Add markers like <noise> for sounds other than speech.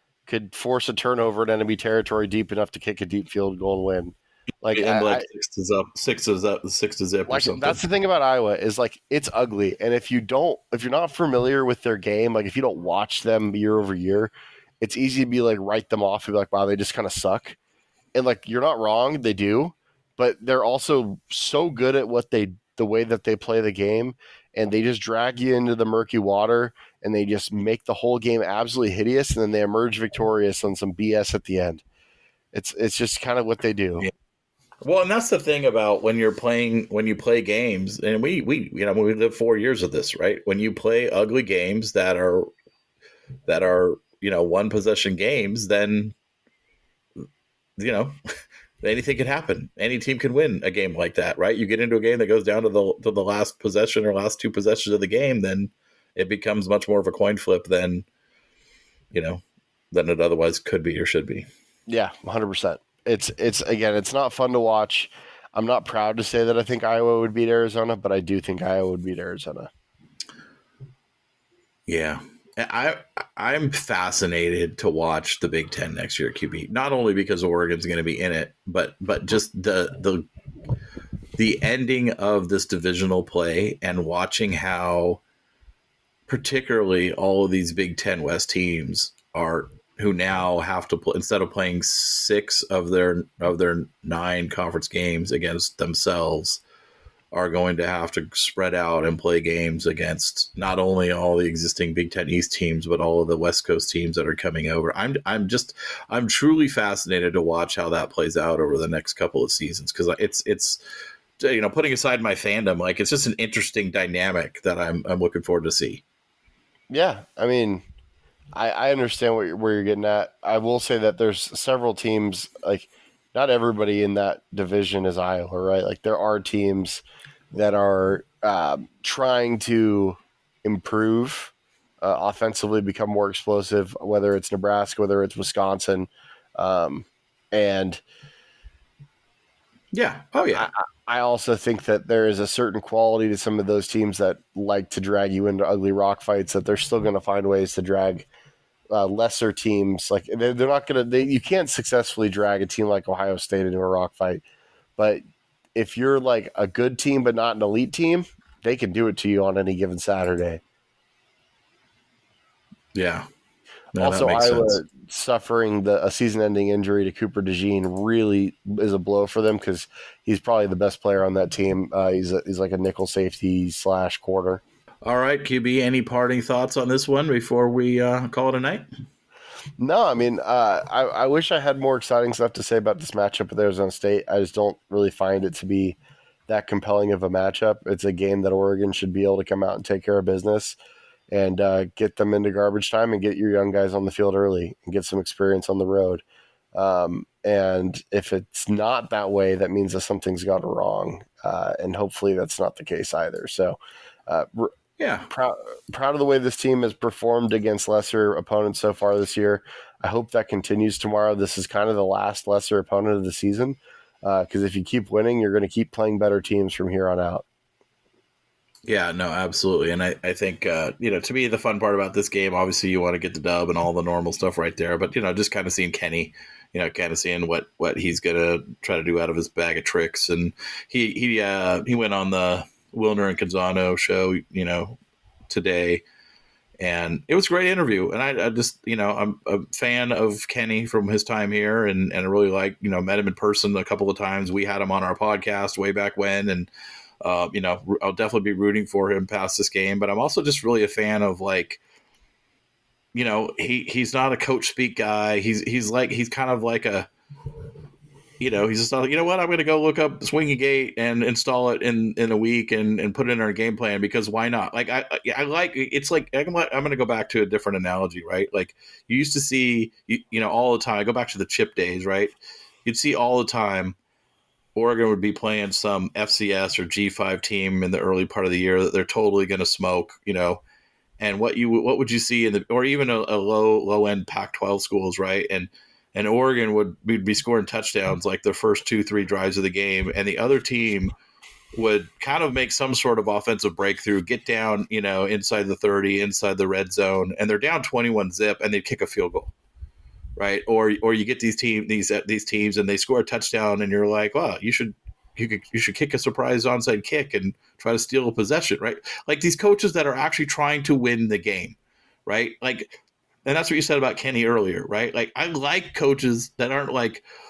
could force a turnover in enemy territory deep enough to kick a deep field goal and win. Like, and like six to zip, six to zip, six to zip, like, or something. That's the thing about Iowa is like it's ugly, and if you don't, if you're not familiar with their game, like if you don't watch them year over year, it's easy to be like write them off and be like, wow, they just kind of suck and like you're not wrong, they do, but they're also so good at what they the way that they play the game, and they just drag you into the murky water, and they just make the whole game absolutely hideous, and then they emerge victorious on some BS at the end. It's it's just kind of what they do. Yeah. Well, and that's the thing about when you're playing when you play games, and we we you know we live four years of this, right? When you play ugly games that are that are you know one possession games, then you know <laughs> anything can happen. Any team can win a game like that, right? You get into a game that goes down to the to the last possession or last two possessions of the game, then it becomes much more of a coin flip than you know than it otherwise could be or should be. Yeah, hundred percent it's it's again, it's not fun to watch. I'm not proud to say that I think Iowa would beat Arizona, but I do think Iowa would beat Arizona. Yeah. I I'm fascinated to watch the Big Ten next year QB. Not only because Oregon's going to be in it, but but just the the the ending of this divisional play and watching how particularly all of these Big Ten West teams are who now have to play instead of playing six of their of their nine conference games against themselves are going to have to spread out and play games against not only all the existing Big Ten East teams, but all of the West Coast teams that are coming over. I'm I'm just I'm truly fascinated to watch how that plays out over the next couple of seasons because it's it's you know putting aside my fandom, like it's just an interesting dynamic that I'm I'm looking forward to see. Yeah, I mean, I, I understand what you're, where you're getting at. I will say that there's several teams like not everybody in that division is Iowa, right? Like there are teams that are uh, trying to improve uh, offensively, become more explosive. Whether it's Nebraska, whether it's Wisconsin, um, and yeah, oh yeah. I, I also think that there is a certain quality to some of those teams that like to drag you into ugly rock fights. That they're still going to find ways to drag uh, lesser teams. Like they're, they're not going to. You can't successfully drag a team like Ohio State into a rock fight, but if you're like a good team but not an elite team, they can do it to you on any given Saturday. Yeah. No, also, Iowa sense. suffering the a season-ending injury to Cooper DeJean really is a blow for them because he's probably the best player on that team. Uh, he's a, he's like a nickel safety slash quarter. All right, QB, any parting thoughts on this one before we uh, call it a night? No, I mean, uh, I, I wish I had more exciting stuff to say about this matchup with Arizona State. I just don't really find it to be that compelling of a matchup. It's a game that Oregon should be able to come out and take care of business and uh, get them into garbage time and get your young guys on the field early and get some experience on the road. Um, and if it's not that way, that means that something's gone wrong. Uh, and hopefully that's not the case either. So, uh, yeah, proud proud of the way this team has performed against lesser opponents so far this year. I hope that continues tomorrow. This is kind of the last lesser opponent of the season because uh, if you keep winning, you're going to keep playing better teams from here on out. Yeah, no, absolutely. And I, I think, uh, you know, to me, the fun part about this game, obviously, you want to get the dub and all the normal stuff right there. But, you know, just kind of seeing Kenny, you know, kind of seeing what, what he's going to try to do out of his bag of tricks. And he, he, uh, he went on the, Wilner and Canzano show, you know, today. And it was a great interview. And I, I, just, you know, I'm a fan of Kenny from his time here and, and I really like, you know, met him in person a couple of times. We had him on our podcast way back when. And, uh, you know, I'll definitely be rooting for him past this game. But I'm also just really a fan of like, you know, he, he's not a coach speak guy. He's, he's like, he's kind of like a, you know, he's just like, you know what, I'm going to go look up Swinging Gate and install it in in a week and and put it in our game plan because why not? Like I I like it's like I'm going to go back to a different analogy, right? Like you used to see you, you know all the time. I go back to the chip days, right? You'd see all the time. Oregon would be playing some FCS or G5 team in the early part of the year that they're totally going to smoke, you know. And what you what would you see in the or even a, a low low end Pac-12 schools, right? And and Oregon would be scoring touchdowns like the first two, three drives of the game, and the other team would kind of make some sort of offensive breakthrough, get down, you know, inside the 30, inside the red zone, and they're down 21 zip and they'd kick a field goal. Right? Or or you get these team these these teams and they score a touchdown and you're like, "Well, you should you could you should kick a surprise onside kick and try to steal a possession, right? Like these coaches that are actually trying to win the game, right? Like and that's what you said about Kenny earlier, right? Like I like coaches that aren't like,